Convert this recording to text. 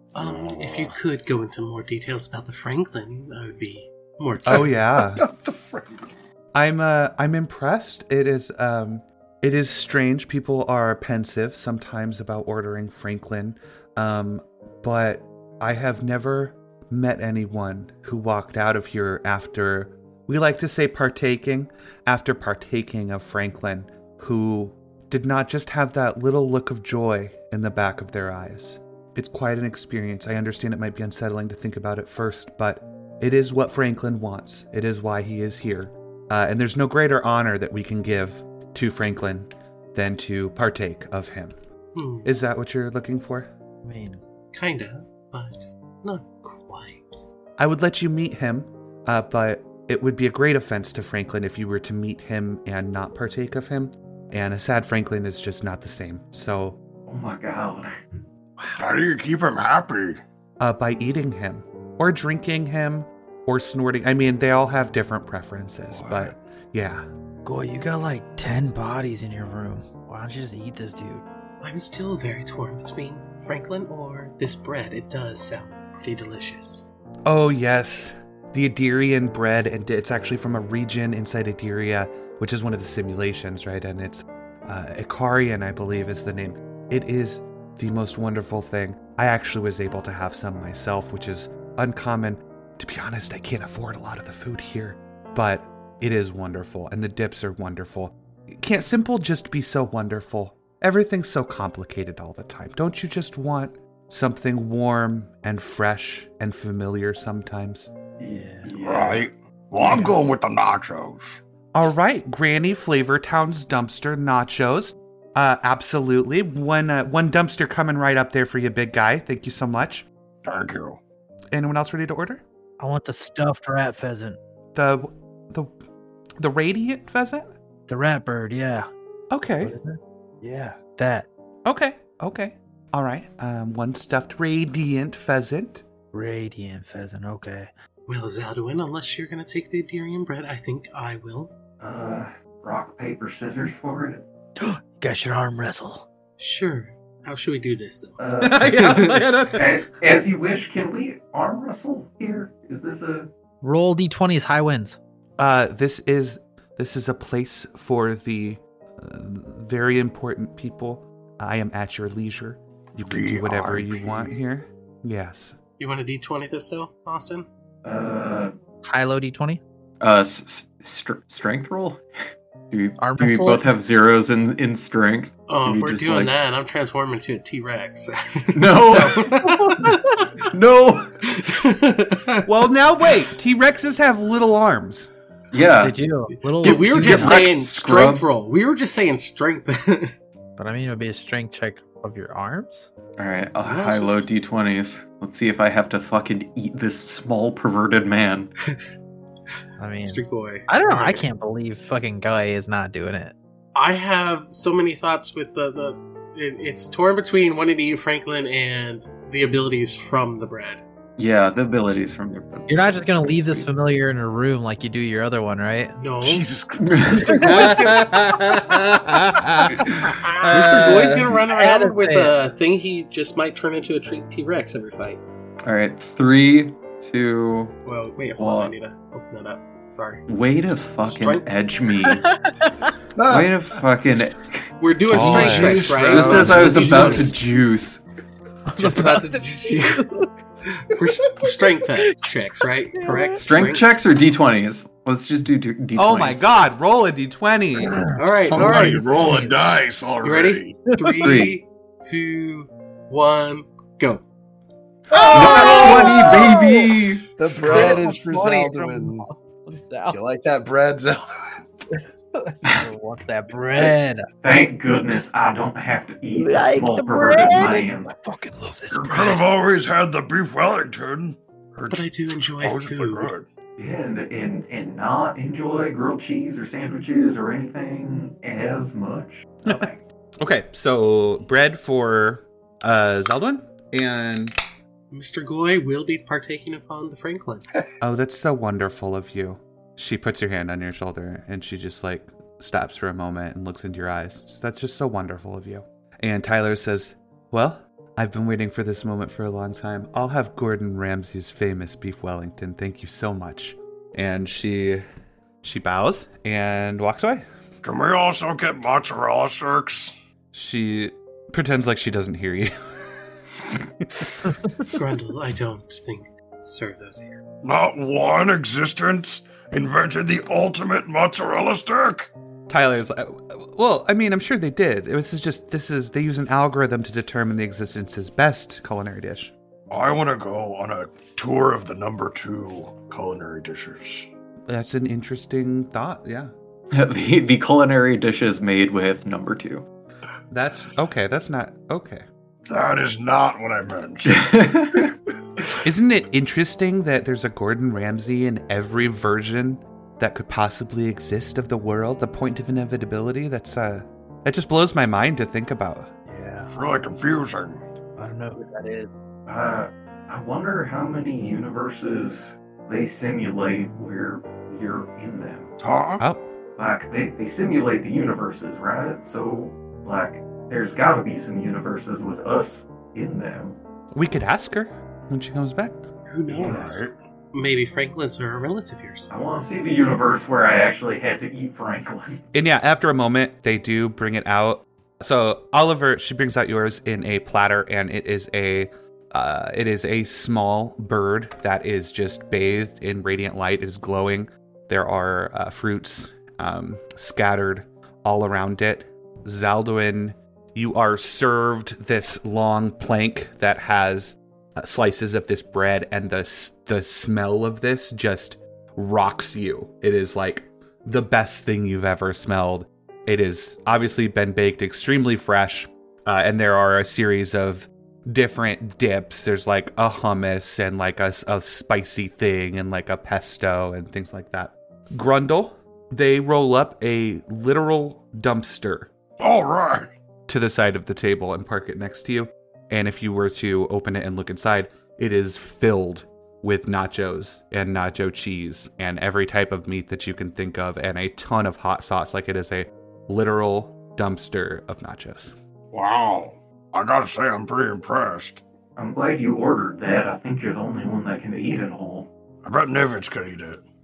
Um, if you could go into more details about the Franklin, I would be more. Oh yeah. About the Franklin. I'm uh I'm impressed. It is um it is strange people are pensive sometimes about ordering Franklin. Um but I have never met anyone who walked out of here after we like to say partaking after partaking of Franklin who did not just have that little look of joy in the back of their eyes. It's quite an experience. I understand it might be unsettling to think about it first, but it is what Franklin wants. It is why he is here. Uh, and there's no greater honor that we can give to Franklin than to partake of him. Hmm, Is that what you're looking for? I mean, kinda, but not quite. I would let you meet him, uh, but it would be a great offense to Franklin if you were to meet him and not partake of him. And a sad Franklin is just not the same. So, Oh my god. How do you keep him happy? uh, by eating him, or drinking him, or snorting, I mean, they all have different preferences, but yeah. Goy, you got like ten bodies in your room. Why don't you just eat this dude? I'm still very torn between Franklin or this bread. It does sound pretty delicious. Oh, yes. The Adirian bread, and it's actually from a region inside Adiria, which is one of the simulations, right? And it's uh, Ikarian, I believe, is the name. It is the most wonderful thing. I actually was able to have some myself, which is uncommon. To be honest, I can't afford a lot of the food here, but it is wonderful, and the dips are wonderful. Can't simple just be so wonderful? Everything's so complicated all the time. Don't you just want something warm and fresh and familiar sometimes. Yeah. Right. Well, Hmm. I'm going with the nachos. All right, Granny Flavortown's dumpster nachos. Uh, absolutely, one uh, one dumpster coming right up there for you, big guy. Thank you so much. Thank you. Anyone else ready to order? I want the stuffed rat pheasant. The the the radiant pheasant. The rat bird, yeah. Okay, Yeah. That okay, okay. All right, um, one stuffed radiant pheasant. radiant pheasant, okay. Well, Zaldwin, unless you're gonna take the Adirian bread, I think I will. Uh, rock, paper, scissors for it. you guys should arm wrestle. Sure. How should we do this, though? Uh, yeah, as, as you wish, can we arm wrestle here? Is this a. Roll d20s, high wins. Uh, this is this is a place for the uh, very important people. I am at your leisure. You can do whatever you VIP. want here. Yes. You want to D20 this, though, Austin? Uh, High low d20. Uh, s- s- str- strength roll. Do we, Armor do we flip? both have zeros in, in strength? Oh, Maybe if we're just doing like- that, I'm transforming into a T Rex. No, no. Well, now wait. T Rexes have little arms. Yeah, They do. Little, Dude, we were cute just little- wrecked, saying scrub. strength roll. We were just saying strength. But I mean, it would be a strength check of your arms. All right, I'll What else high low is- d20s. Let's see if I have to fucking eat this small perverted man. I mean, Strength boy. I don't know. I can't believe fucking guy is not doing it. I have so many thoughts with the the. It, it's torn between wanting to you, Franklin, and the abilities from the bread. Yeah, the abilities from the. You're not just gonna leave this familiar in a room like you do your other one, right? No, Jesus Christ. Mr. Mr. Boy's Uh, gonna run Adam around with Sand. a thing he just might turn into a T Rex every fight. All right, three, two. Well, wait, hold Well- on. I need to open that up. Sorry. Way to fucking Strike- edge me. Ah, Way to fucking. We're doing Oh, strength jeez, checks, right? bro. Just as I was Just about to juice. juice. just about to we're s- strength te- checks, right? Correct. Strength checks or d20s? Let's just do d- d20s. Oh my god, roll a d20. All right, all Somebody right. roll a dice already. ready? Three, Three. two, one, go. Not Oh! 20, baby! The bread is for Money Zeldwin. from- You like that bread, Zeldwin? I want that bread. Thank goodness I don't have to eat Like a small the perverted bread. man. I fucking love this You could have always had the beef Wellington. Or But I do enjoy always been food. good. And, and and not enjoy grilled cheese or sandwiches or anything as much. No, thanks. Okay, so bread for uh Zeldwin and Mr. Goy will be partaking upon the Franklin. Oh, that's so wonderful of you. She puts her hand on your shoulder and she just like stops for a moment and looks into your eyes. Just- That's just so wonderful of you. And Tyler says, Well, I've been waiting for this moment for a long time. I'll have Gordon Ramsay's famous beef Wellington. Thank you so much. And she she bows and walks away. Can we also get mozzarella sticks? She pretends like she doesn't hear you. Grundle, I don't think serve those here. Not one existence invented the ultimate mozzarella stick. Tyler's like, well, I mean, I'm sure they did. This is just, this is, they use an algorithm to determine the existence's best culinary dish. I want to go on a tour of the number two culinary dishes. That's an interesting thought. Yeah. the, the culinary dishes made with number two. That's okay. That's not okay. That is not what I meant. Isn't it interesting that there's a Gordon Ramsay in every version that could possibly exist of the world? The point of inevitability? That's, uh, that just blows my mind to think about. Yeah, It's really confusing. I don't know who that is. Uh, I wonder how many universes they simulate where you're in them. Huh? Oh, Like, they, they simulate the universes, right? So, like, there's gotta be some universes with us in them. we could ask her when she comes back. Who knows? Yes. Maybe Franklin's are a relative of yours. I want to see the universe where I actually had to eat Franklin. And yeah, after a moment, they do bring it out. So Oliver, she brings out yours in a platter, and it is a, uh, it is a small bird that is just bathed in radiant light. It is glowing. There are uh, fruits um, scattered all around it. Zalduin, you are served this long plank that has uh, slices of this bread, and the s- the smell of this just rocks you. It is like the best thing you've ever smelled. It has obviously been baked extremely fresh, uh, and there are a series of different dips. There's like a hummus and like a, s- a spicy thing and like a pesto and things like that. Grundle, they roll up a literal dumpster All right. to the side of the table and park it next to you. And if you were to open it and look inside, it is filled with nachos and nacho cheese and every type of meat that you can think of and a ton of hot sauce. Like it is a literal dumpster of nachos. Wow. I gotta say, I'm pretty impressed. I'm glad you ordered that. I think you're the only one that can eat it all. I bet Nivitz could eat it.